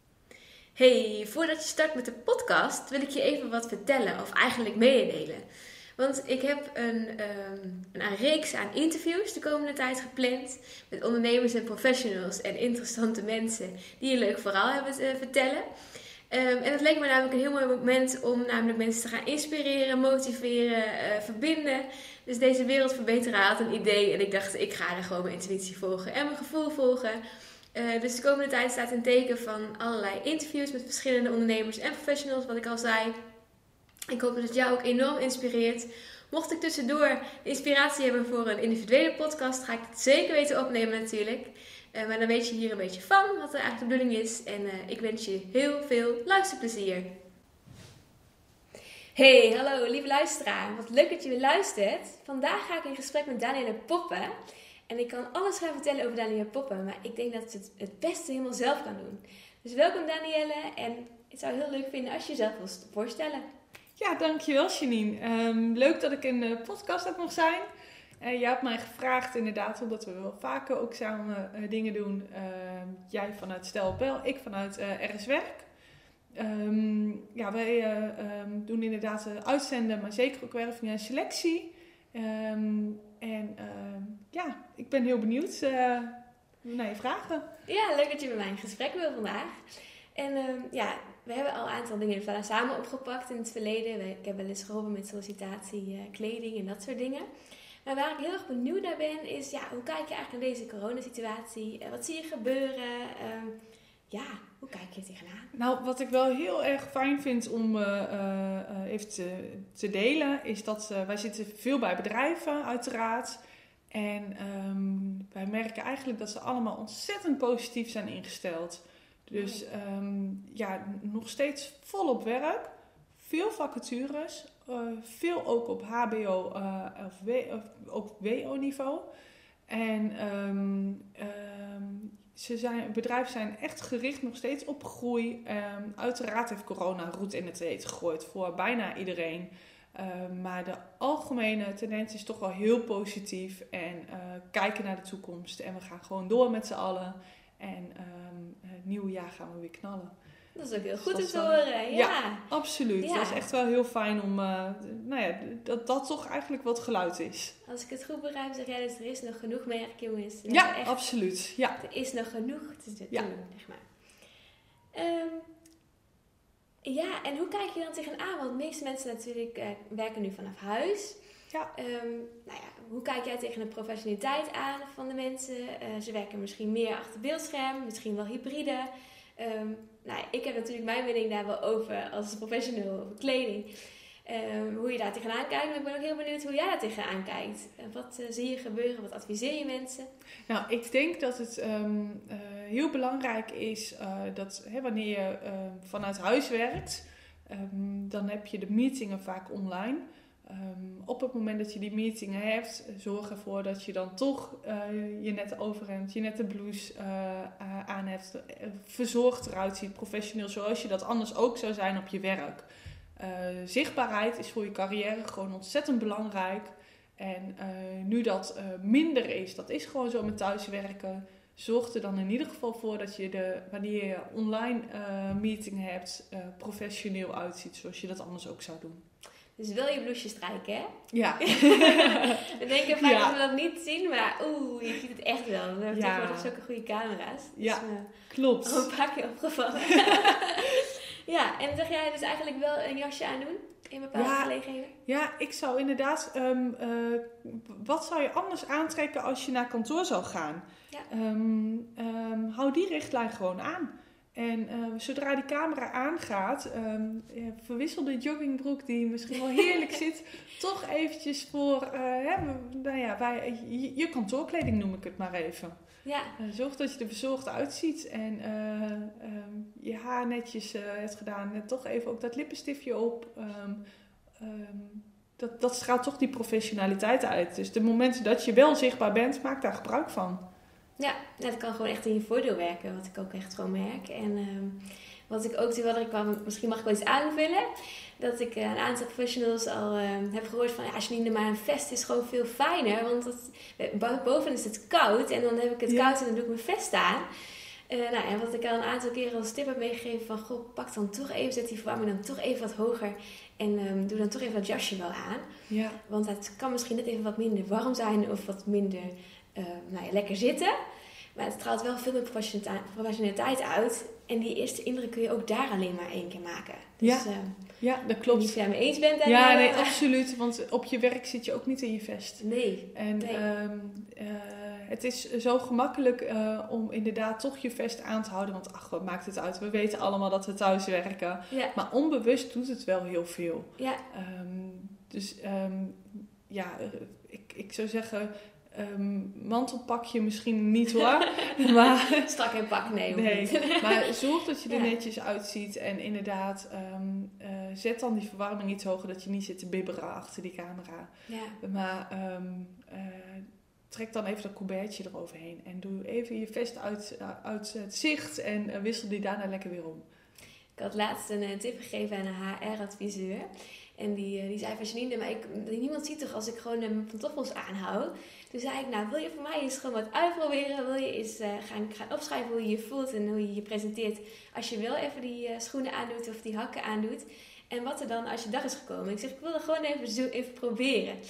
Hey, voordat je start met de podcast wil ik je even wat vertellen of eigenlijk meedelen. Want ik heb een, um, een reeks aan interviews de komende tijd gepland met ondernemers en professionals en interessante mensen die een leuk verhaal hebben te vertellen. Um, en het leek me namelijk een heel mooi moment om namelijk mensen te gaan inspireren, motiveren, uh, verbinden. Dus deze wereld verbeteren had een idee en ik dacht ik ga er gewoon mijn intuïtie volgen en mijn gevoel volgen. Uh, dus de komende tijd staat een teken van allerlei interviews met verschillende ondernemers en professionals, wat ik al zei. Ik hoop dat het jou ook enorm inspireert. Mocht ik tussendoor inspiratie hebben voor een individuele podcast, ga ik het zeker weten opnemen natuurlijk. Uh, maar dan weet je hier een beetje van wat er eigenlijk de bedoeling is. En uh, ik wens je heel veel luisterplezier. Hey, hallo lieve luisteraar. Wat leuk dat je weer luistert. Vandaag ga ik in gesprek met Danielle Poppen. En ik kan alles gaan vertellen over Danielle Poppen, maar ik denk dat ze het het beste helemaal zelf kan doen. Dus welkom Danielle en ik zou heel leuk vinden als je jezelf wil voorstellen. Ja, dankjewel Janine. Um, leuk dat ik in de podcast ook mag zijn. Uh, je hebt mij gevraagd inderdaad, omdat we wel vaker ook samen uh, dingen doen. Uh, jij vanuit Stelpel, ik vanuit RS Werk. Um, ja, wij doen inderdaad uitzenden, maar zeker ook werving en selectie. en ja, ik ben heel benieuwd naar je vragen. Ja, leuk dat je bij mij in gesprek wil vandaag. En ja, we hebben al een aantal dingen samen opgepakt in het verleden. Ik heb wel eens geholpen met sollicitatie, kleding en dat soort dingen. Maar waar ik heel erg benieuwd naar ben, is ja, hoe kijk je eigenlijk naar deze coronasituatie? Wat zie je gebeuren? Uh, ja, hoe kijk je tegenaan? Nou, wat ik wel heel erg fijn vind om uh, even te, delen, is dat wij zitten veel bij bedrijven, uiteraard. En um, wij merken eigenlijk dat ze allemaal ontzettend positief zijn ingesteld. Dus um, ja, nog steeds volop werk, veel vacatures, uh, veel ook op HBO uh, of, w, of ook WO-niveau. En um, um, ze zijn, bedrijven zijn echt gericht nog steeds op groei. Uiteraard heeft corona roet in het eten gegooid voor bijna iedereen. maar de algemene tendens is toch wel heel positief. En uh, kijken naar de toekomst. En we gaan gewoon door met z'n allen. En het nieuwe jaar gaan we weer knallen. Dat is ook heel goed om te horen. Ja, ja absoluut. Ja. Dat is echt wel heel fijn om, uh, nou ja, dat dat toch eigenlijk wat geluid is. Als ik het goed begrijp, zeg jij dus er is nog genoeg merk, jongens. Ja, echt, absoluut. Ja. Er is nog genoeg te doen, ja. zeg maar. Um, ja, en hoe kijk je dan tegenaan? Want de meeste mensen natuurlijk uh, werken nu vanaf huis. Ja. Um, nou ja, hoe kijk jij tegen de professionaliteit aan van de mensen? Uh, ze werken misschien meer achter beeldscherm, misschien wel hybride. Um, nou, ik heb natuurlijk mijn mening daar wel over als professional over kleding. Um, hoe je daar tegenaan kijkt. Maar ik ben ook heel benieuwd hoe jij daar tegenaan kijkt. wat uh, zie je gebeuren? Wat adviseer je mensen? Nou, ik denk dat het heel belangrijk is dat hè, wanneer je vanuit huis werkt, dan heb je de meetingen vaak online. Um, op het moment dat je die meetingen hebt, zorg ervoor dat je dan toch uh, je nette overhemd, je nette blouse uh, aan hebt, verzorgd eruit ziet, professioneel, zoals je dat anders ook zou zijn op je werk. zichtbaarheid is voor je carrière gewoon ontzettend belangrijk. En nu dat minder is, dat is gewoon zo met thuiswerken, zorg er dan in ieder geval voor dat je de, wanneer je online meeting hebt, professioneel uitziet, zoals je dat anders ook zou doen. Dus wil je bloesje strijken, hè? Ja. we denken vaak ja. dat we dat niet zien, maar oeh, je ziet het echt wel. We hebben ja. tegenwoordig zulke goede camera's. Dus, ja, klopt. Al een paar keer opgevallen. ja, en zeg jij dus eigenlijk wel een jasje aan doen in bepaalde ja, gelegenheden? Ja, ik zou inderdaad... Um, uh, wat zou je anders aantrekken als je naar kantoor zou gaan? Ja. Um, um, hou die richtlijn gewoon aan. En uh, zodra die camera aangaat, um, ja, verwissel de joggingbroek die misschien wel heerlijk zit, toch eventjes voor uh, hè, nou ja, wij, je, je, kantoorkleding noem ik het maar even. Ja. Uh, zorg dat je er verzorgd uitziet en um, je haar netjes hebt gedaan. En toch even ook dat lippenstiftje op. Um, dat, dat straalt toch die professionaliteit uit. Dus de momenten dat je wel zichtbaar bent, maak daar gebruik van. Ja, dat kan gewoon echt in je voordeel werken, wat ik ook echt gewoon merk. En um, Wat ik ook wel, ik wou, misschien mag ik wel iets aanvullen. Dat ik een aantal professionals al heb gehoord van, ja, als je niet maar een vest is gewoon veel fijner. Want dat, boven is het koud en dan heb ik het koud en dan doe ik mijn vest aan. Uh, nou, en wat ik al een aantal keren als tip heb meegegeven van... Goh, pak dan toch even, zet die verwarming dan toch even wat hoger. En um, doe dan toch even dat jasje wel aan. Ja. Want het kan misschien net even wat minder warm zijn of wat minder uh, nou ja, lekker zitten. Maar het straalt wel veel meer professionaliteit uit. En die eerste indruk kun je ook daar alleen maar één keer maken. Dus, ja, uh, ja dat klopt. Niet of jij mee eens bent. Ja, nee, absoluut. Want op je werk zit je ook niet in je vest. Nee. En nee. Um, het is zo gemakkelijk uh, om inderdaad toch je vest aan te houden. Want ach, wat maakt het uit? We weten allemaal dat we thuis werken. Ja. Maar onbewust doet het wel heel veel. Ja. Um, dus um, ja, ik, ik zou zeggen, Um, mantelpakje misschien niet hoor. maar, Strak in pak, nee. nee. maar zorg dat je er ja. netjes uitziet. En inderdaad, um, uh, zet dan die verwarming iets hoger. Dat je niet zit te bibberen achter die camera. Ja. Maar um, uh, trek dan even dat coubertje eroverheen. En doe even je vest uit, uh, uit het zicht. En wissel die daarna lekker weer om. Ik had laatst een tip gegeven aan een HR-adviseur. En die, die zei van Janine, maar ik, niemand ziet toch als ik gewoon mijn pantoffels aanhoud. Toen zei ik, nou wil je voor mij eens gewoon wat uitproberen? Wil je eens uh, gaan, gaan opschrijven hoe je je voelt en hoe je je presenteert? Als je wel even die uh, schoenen aandoet of die hakken aandoet. En wat er dan als je dag is gekomen. Ik zeg, ik wil er gewoon even, zo, even proberen.